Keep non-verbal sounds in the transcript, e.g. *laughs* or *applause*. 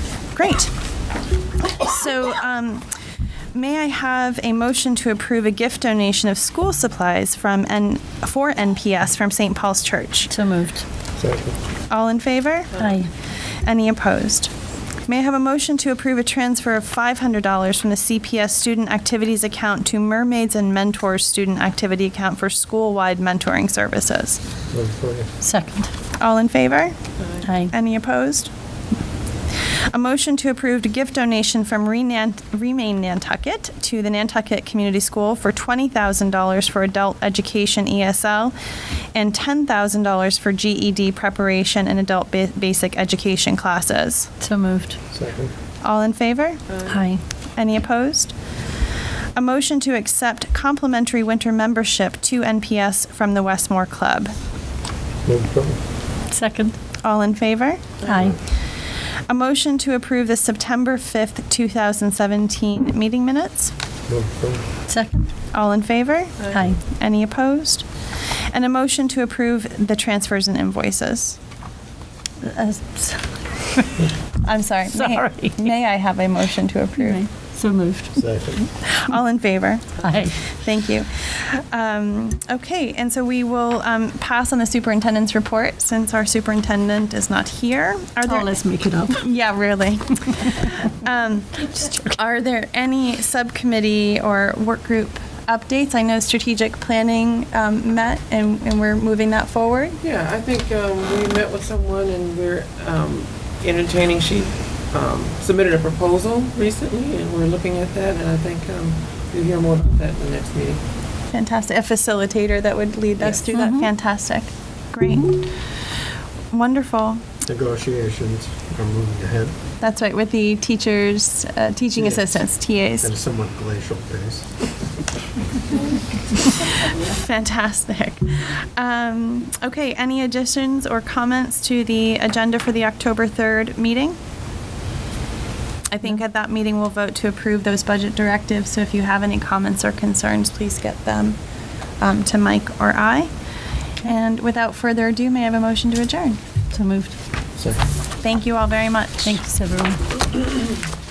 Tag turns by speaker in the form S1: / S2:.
S1: Great. So um, may I have a motion to approve a gift donation of school supplies from, N for NPS from St. Paul's Church?
S2: So moved.
S1: All in favor?
S2: Aye.
S1: Any opposed? May I have a motion to approve a transfer of $500 from the CPS Student Activities Account to Mermaids and Mentors Student Activity Account for school-wide mentoring services?
S2: Second.
S1: All in favor?
S2: Aye.
S1: Any opposed? A motion to approve a gift donation from Renan- Remain Nantucket to the Nantucket Community School for $20,000 for adult education ESL and $10,000 for GED preparation and adult ba- basic education classes.
S2: So moved.
S3: Second.
S1: All in favor?
S2: Aye.
S1: Any opposed? A motion to accept complimentary winter membership to NPS from the Westmore Club.
S3: Move approval.
S2: Second.
S1: All in favor?
S2: Aye.
S1: A motion to approve the September 5th, 2017 meeting minutes.
S3: Move approval.
S2: Second.
S1: All in favor?
S2: Aye.
S1: Any opposed? And a motion to approve the transfers and invoices.
S2: Uh, s-
S1: *laughs* I'm sorry. may-
S2: Sorry.
S1: May I have a motion to approve?
S2: So moved.
S3: Second.
S1: All in favor?
S2: Aye.
S1: Thank you. Um, Okay, and so we will um, pass on the superintendent's report since our superintendent is not here. Are
S2: Oh,
S1: there?
S2: let's make it up.
S1: *laughs* Yeah, really. Um, Are there any subcommittee or work group updates? I know strategic planning um, met and and we're moving that forward.
S4: Yeah, I think um, we met with someone and we're um, entertaining, she um, submitted a proposal recently and we're looking at that and I think um, you'll hear more about that in the next meeting.
S1: Fantastic. A facilitator that would lead us
S4: Yes.
S1: through that. Fantastic. Great. Wonderful.
S3: Negotiations are moving ahead
S1: That's right, with the teachers, uh, teaching
S3: Yes.
S1: assistants,
S3: at a
S1: TAs.
S3: somewhat glacial pace.
S1: Fantastic. Um, Okay, any additions or comments to the agenda for the October 3rd meeting? I think at that meeting, we'll vote to approve those budget directives, so if you have any comments or concerns, please get them um, to Mike or I. And without further ado, may I have a motion to adjourn?
S2: So moved.
S3: Second.
S1: Thank you all very much.
S2: Thanks, everyone.